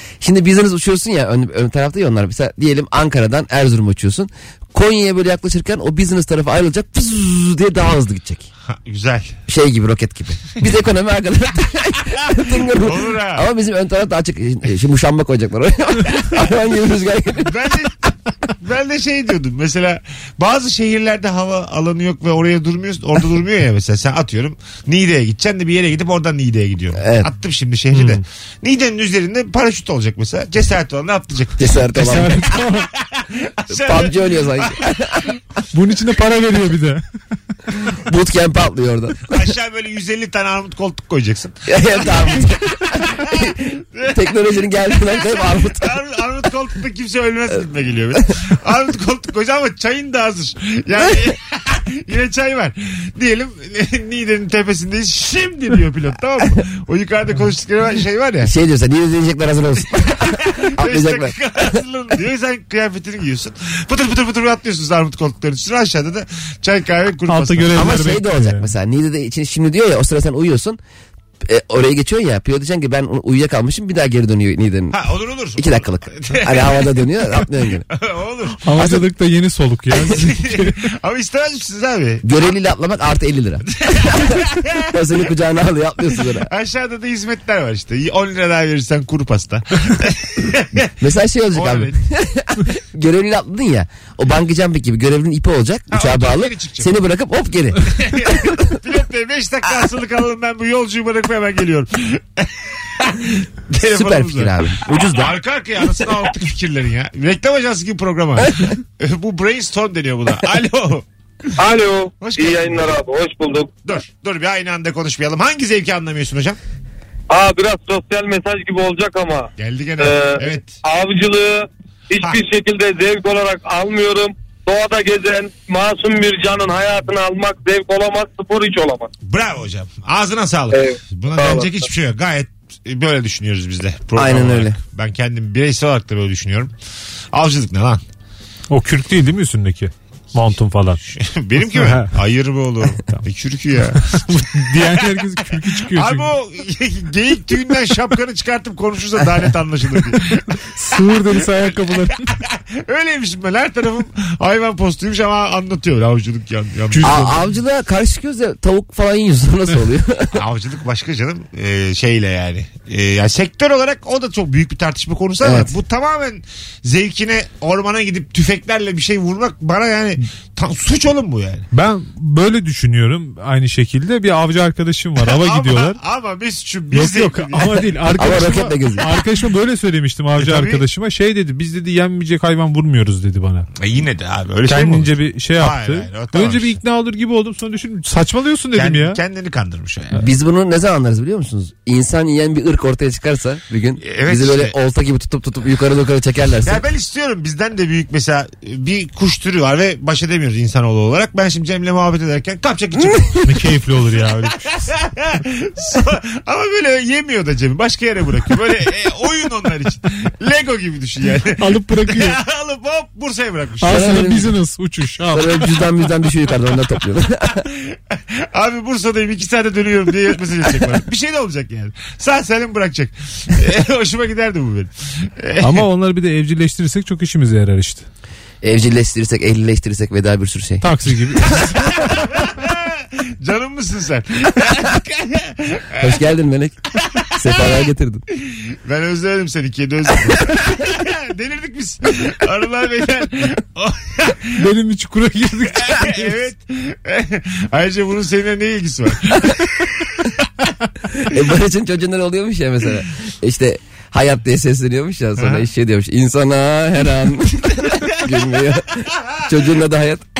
Şimdi business uçuyorsun ya ön, ön tarafta ya onlar. Mesela diyelim Ankara'dan Erzurum uçuyorsun. Konya'ya böyle yaklaşırken o business tarafı ayrılacak pızz diye daha hızlı gidecek. Ha, güzel. Şey gibi roket gibi. Biz ekonomi arkadan tıngır. Olur ha. Ama bizim ön tarafta açık. e, Şimdi, şimdi muşamba koyacaklar oraya. Hayvan gibi rüzgar geliyor. Ben de, ben de şey diyordum. Mesela bazı şehirlerde hava alanı yok ve oraya durmuyorsun. Orada durmuyor ya mesela. Sen atıyorum Niğde'ye gideceksin de bir yere gidip oradan Niğde'ye gidiyorum. Evet. Attım şimdi şehri de. Niğde'nin üzerinde paraşüt olacak mesela. Cesaret olan atlayacak. Cesaret olan. Aşağıda- PUBG oynuyor sanki. Bunun için de para veriyor bir de. Bootcamp atlıyor orada. Aşağı böyle 150 tane armut koltuk koyacaksın. tamam. Teknolojinin geldiği nokta hep armut. Armut, armut koltukta kimse ölmez gitme geliyor. benim. Armut koltuk koyacağım ama çayın da hazır. Yani yine çay var. Diyelim Niğde'nin tepesindeyiz. Şimdi diyor pilot tamam mı? O yukarıda konuştukları şey var ya. Şey diyor sen niye diyecekler hazır olsun. Beş Atlayacaklar. dakika hazırlanın diyor. Sen kıyafetini giyiyorsun. Pıtır pıtır pıtır atlıyorsunuz armut koltukların üstüne. Aşağıda da çay kahve kuru Altta pasta. görevleri Ama şey de bekliyor olacak yani. mesela Niğde'de için şimdi diyor ya o sıra sen uyuyorsun. E, oraya geçiyorsun ya pilot diyeceksin ki ben uyuyakalmışım bir daha geri dönüyor Niğde'nin. Ha olur olur. İki dakikalık. hani havada dönüyor atlıyorsun geri. olur. Havacılık da yeni soluk ya. Ama istemez misiniz abi? Göreliyle atlamak artı 50 lira. o seni kucağına alıyor atlıyorsun sonra. Aşağıda da hizmetler var işte. 10 lira daha verirsen kuru pasta. Mesela şey olacak Orada- abi. Görevliyle atladın ya. O banka jumping gibi görevlinin ipi olacak. Ha, uçağa oradan bağlı. geri çıkacak. Seni bırakıp hop geri. Pilot bey 5 dakika asılı kalalım ben bu yolcuyu bırakıp hemen geliyorum. Süper Telefonumuz fikir var. abi. Ucuz da. Arka arkaya anasını altı fikirlerin ya. Reklam ajansı gibi programa. bu brainstorm deniyor buna. Alo. Alo. Hoş İyi geldin. yayınlar abi. Hoş bulduk. Dur dur bir aynı anda konuşmayalım. Hangi zevki anlamıyorsun hocam? Aa biraz sosyal mesaj gibi olacak ama. Geldi gene. Ee, evet. Avcılığı hiçbir Ha. şekilde zevk olarak almıyorum. Doğada gezen masum bir canın hayatını almak zevk olamaz, spor hiç olamaz. Bravo hocam. Ağzına sağlık. Evet. Buna Sağ denecek olun. hiçbir şey yok. Gayet böyle düşünüyoruz biz de. program Aynen olarak. öyle. Ben kendim bireysel olarak da böyle düşünüyorum. Avcılık ne lan? o kürk değil değil mi üstündeki? Montun falan. Benimki mi? Ha. Hayır be oğlum. E, çürükü ya. Diğer herkes kürkü çıkıyor Abi çünkü. o geyik tüyünden şapkanı çıkartıp konuşursa daha net anlaşılır diye. Sığır derisi ayakkabıları. Öyleymişim ben her tarafım hayvan postuymuş ama anlatıyor avcılık yan, yan- A- avcılığa karşı çıkıyoruz ya tavuk falan yiyorsun nasıl oluyor? avcılık başka canım Ee, şeyle yani. Ee, yani sektör olarak o da çok büyük bir tartışma konusu ama Evet. bu tamamen zevkine ormana gidip tüfeklerle bir şey vurmak bana yani tam suç oğlum bu yani. Ben böyle düşünüyorum aynı şekilde. Bir avcı arkadaşım var. Ava ama, gidiyorlar. Ama Mesut'cum biz Yok yok zevkli- ama değil. Ama raketle Arkadaşıma, geziyor. arkadaşıma böyle söylemiştim avcı E, tabii. arkadaşıma. Şey dedi biz dedi yenmeyecek hayvan vurmuyoruz dedi bana. E yine de abi öyle şey mi olur? Kendince bir şey yaptı. Hayır, hayır, o tamam Önce bir işte. ikna olur gibi oldum sonra düşündüm. Saçmalıyorsun dedim Kend- ya. Kendini kandırmış o yani. Biz bunu ne zaman anlarız biliyor musunuz? İnsan yiyen bir ırk ortaya çıkarsa bir gün E, Evet bizi böyle işte. olta gibi tutup tutup yukarı yukarı çekerlerse. Ya ben istiyorum bizden de büyük mesela e, bir kuş türü var ve baş edemiyoruz insanoğlu olarak. Ben şimdi Cem'le muhabbet ederken kapça gidecek. ne keyifli olur ya. Öyle. Ama böyle yemiyor da Cem'i başka yere bırakıyor. Böyle e, oyun onlar için. Lego gibi düşün yani. Alıp bırakıyor. Alıp hop Bursa'ya bırakmış. Al Sana sana benim- business uçuş al. Sonra böyle cüzdan müzdan düşüyor yukarıda onları topluyorum. Abi Bursa'dayım iki saate dönüyorum diye mesaj edecek bana. Bir şey de olacak yani. Sağ salim bırakacak. E, Hoşuma giderdi bu benim. Ama onları bir de evcilleştirirsek çok işimize yarar işte. Evcilleştirirsek, ehlileştirirsek ve daha bir sürü şey. Taksi gibi. Canım mısın sen? Hoş geldin Melek. Sefalar getirdin. Ben özledim seni. Kedi özledim. Delirdik biz. Arılar beyler. Benim bir çukura girdik. evet. Ayrıca bunun seninle ne ilgisi var? E, Barış'ın çocuğundan oluyormuş ya mesela. İşte hayat diye sesleniyormuş ya sonra Aha. iş şey diyormuş. İnsana her an gülmüyor. Çocuğun adı hayat.